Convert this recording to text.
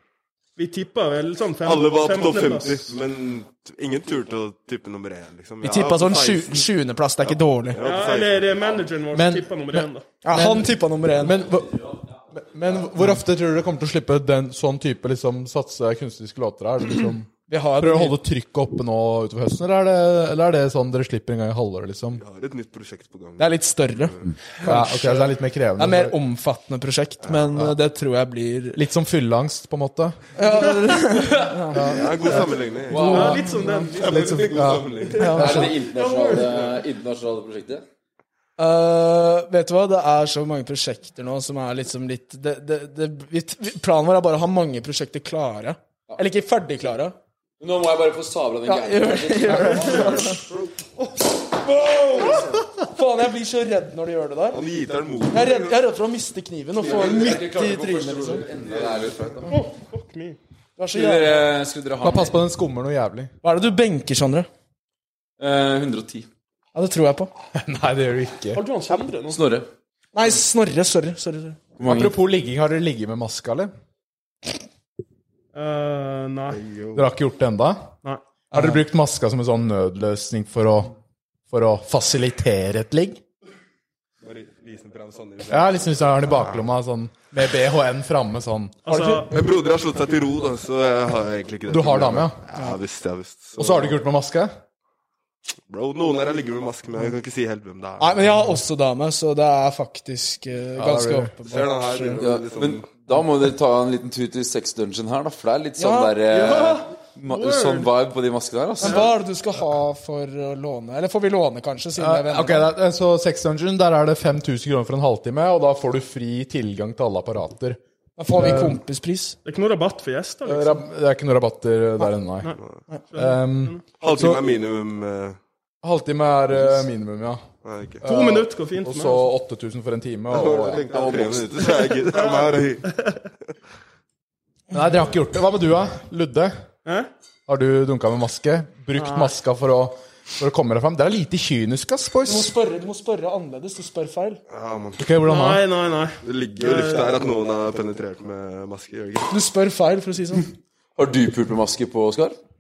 Vi tippa vel sånn fem- Alle var på topp 15. plass. 50, men ingen turte å tippe nummer én, liksom. Vi tippa sånn sju- sjuendeplass, det er ikke dårlig. Ja, eller eh, manageren vår Men- som tippa nummer én, da. Ja, han tippa nummer én. Men, hva- men hvor ofte tror dere kommer til å slippe den sånn type liksom, satse kunstneriske låter? Er det liksom, vi har prøver å holde trykket oppe nå utover høsten, eller er, det, eller er det sånn dere slipper en gang i halvåret? Liksom? Jeg har et nytt prosjekt på gang. Det er litt større. Ja, ok, så det er litt mer Det krevende. er mer omfattende prosjekt, men eh, det tror jeg blir Litt som fylleangst, på en måte. Ja, god sammenligning. Ja, litt som den. Ja, men det er god sammenligning. Er det det internasjonale, internasjonale prosjektet? Eh, vet du hva, det er så mange prosjekter nå som er liksom litt det, det, det, vi, vi- Planen vår er bare å ha mange prosjekter klare. Eller ikke ferdig klare. Nå må jeg bare få sabla den Ja, gærne. gjør det. Gjør det. Faen, jeg blir så redd når du gjør det der. Han gir deg en Jeg er mot. redd, jeg er redd for å miste kniven og få den midt i trynet. liksom liksom. Det er så Skulle jævlig. dere, skulle dere ha Bare pass på den skummer noe jævlig. Hva er det du benker, Sondre? Eh, 110. Ja, det tror jeg på. Nei, det gjør du ikke. Har du han Sondre nå? Snorre. Nei, Snorre. Sorry. sorry, sorry. Hvor mange? Apropos ligging, har dere ligget med maske, eller? Eh, nei. Dere har ikke gjort det ennå? nei. Har dere brukt maska som en sånn nødløsning for å, for å fasilitere et ligg? Ja, liksom hvis du har den i baklomma sånn, med BHN framme sånn. Altså, Men broder har slått seg til ro, da, så jeg har egentlig ikke det. Du har problemet. dame, ja? visst, ja, visst. Og så har du ikke gjort med maske? Bro, noen her ligger med maske, men jeg kan ikke si helt hvem det Nei, er. men jeg har også dame, så det er faktisk eh, ganske blir det. Ser du den her? åpenbart. begynner å Ja, bli litt men sånn- da må dere ta en liten tur til Sex Dungeon her, da. For det er litt sånn Ja, der eh, ja. ma- Sånn vibe på de maskene her, Men altså. hva er det du skal ha for å låne? Eller får vi låne, kanskje? siden det er venner? Ok, da, Så Sex Dungeon, der er det 5000 kroner for en halvtime, og da får du fri tilgang til alle apparater. Da Eh, får vi kompispris. det er ikke noe rabatt for gjester, liksom. Rab- Det er ikke noen rabatter der ennå, nei. Um, Halvtime er minimum. eh, halvtime er eh, minimum, ja. Nei, ikke. To minutter går fint Og for så meg. 8000 for en time. Jeg Og, tenkte tre minutter, så jeg gidder. Jeg må ha det. nei, dere har ikke gjort det. Hva med du, da? Ludde? Hæ? Har du dunka med maske? Brukt maska for å, for å komme deg fram? Dere er lite kyniske, ass, boys. Du må spørre, du må spørre annerledes. Du spør feil. Ja, man. Ok, hvordan da? Nei, nei, nei. Det ligger jo i lufta her at noen har penetrert med maske. gjør det ikke? Du spør feil, for å si det sånn. Har du pult med maske på, Oskar?